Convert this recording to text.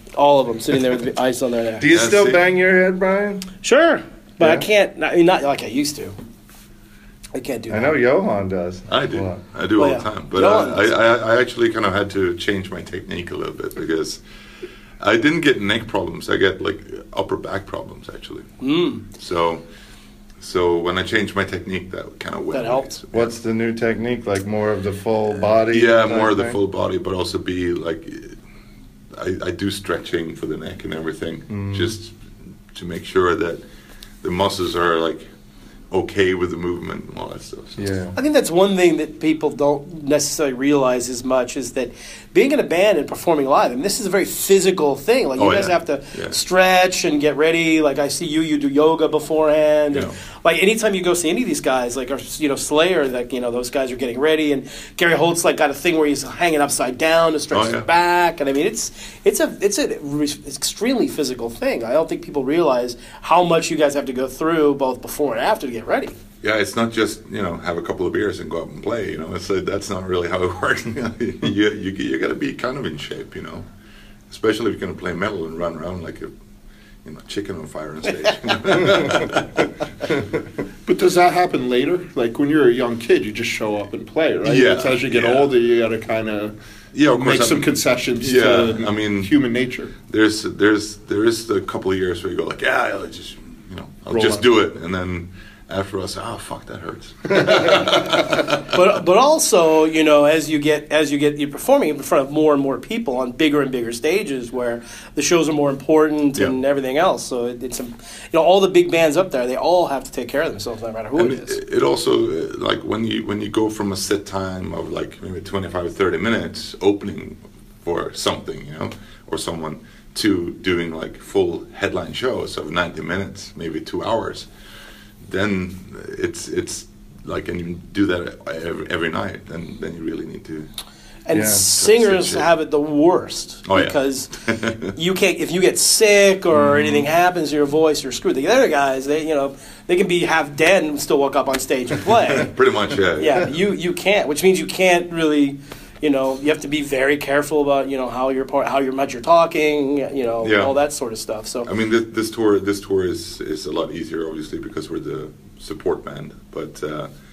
All of them sitting there with the ice on their Do necks. you That's still it. bang your head, Brian? Sure, but I Yeah. can't. I mean, not like I used to. I can't do that. I know Johan does. I do. Well, I do Well, all yeah. the time. But No uh, I, one- I, I actually kind of had to change my technique a little bit because I didn't get neck problems. I get like upper back problems, actually. Mm. So so when I changed my technique, that kind of went. That away. helped. So- What's the new technique? Like more of the full body? yeah, type more of the thing? full body, but also be like, I, I do stretching for the neck and everything, Mm. just to make sure that the muscles are like okay with the movement and all that stuff. So- Yeah. I think that's one thing that people don't necessarily realize as much is that being in a band and performing live, I mean, this is a very physical thing. Like, you Oh, guys yeah. have to Yeah. stretch and get ready. Like, I see you, you do yoga beforehand. And, Yeah. like, anytime you go see any of these guys, like, or, you know, Slayer, like, you know, those guys are getting ready. And Gary Holt's, like, got a thing where he's hanging upside down to stretch Oh, his yeah. back. And I mean, it's, it's a, it's a re- extremely physical thing. I don't think people realize how much you guys have to go through both before and after to get ready. Yeah, it's not just you know have a couple of beers and go out and play. You know, it's uh, that's not really how it works. you you you got to be kind of in shape, you know, especially if you're gonna play metal and run around like a you know chicken on fire on stage. But does that happen later? Like when you're a young kid, you just show up and play, right? Yeah, It's as you get yeah. older, you got to kind of yeah, of course. make some I'm- concessions. to Yeah, I mean- human nature. there's there's there is a couple of years where you go like, yeah, I'll just you know I'll Roll just up. do it, and then after us, oh fuck, that hurts. but but also you know as you get as you get you're performing in front of more and more people on bigger and bigger stages where the shows are more important and Yeah. everything else so it, it's a, you know all the big bands up there they all have to take care of themselves no matter who And it is it, it also uh, like when you when you go from a set time of like maybe 25 or 30 minutes opening for something you know or someone to doing like full headline shows of 90 minutes maybe two hours then it's it's like and you do that every, every night then then you really need to and Yeah. That's singers it. have it the worst Oh, yeah. Mm-hmm. because you can't if you get sick or anything happens to your voice, you're screwed. The other guys, they you know they can be half dead and still walk up on stage and play. Pretty much, uh, yeah. yeah, you you can't, which means you can't really. You know, you have to be very careful about you know how you're part, how you're much you're talking, you know, Yeah. all that sort of stuff. So I mean, this, this tour this tour is is a lot easier, obviously, because we're the support band. But uh,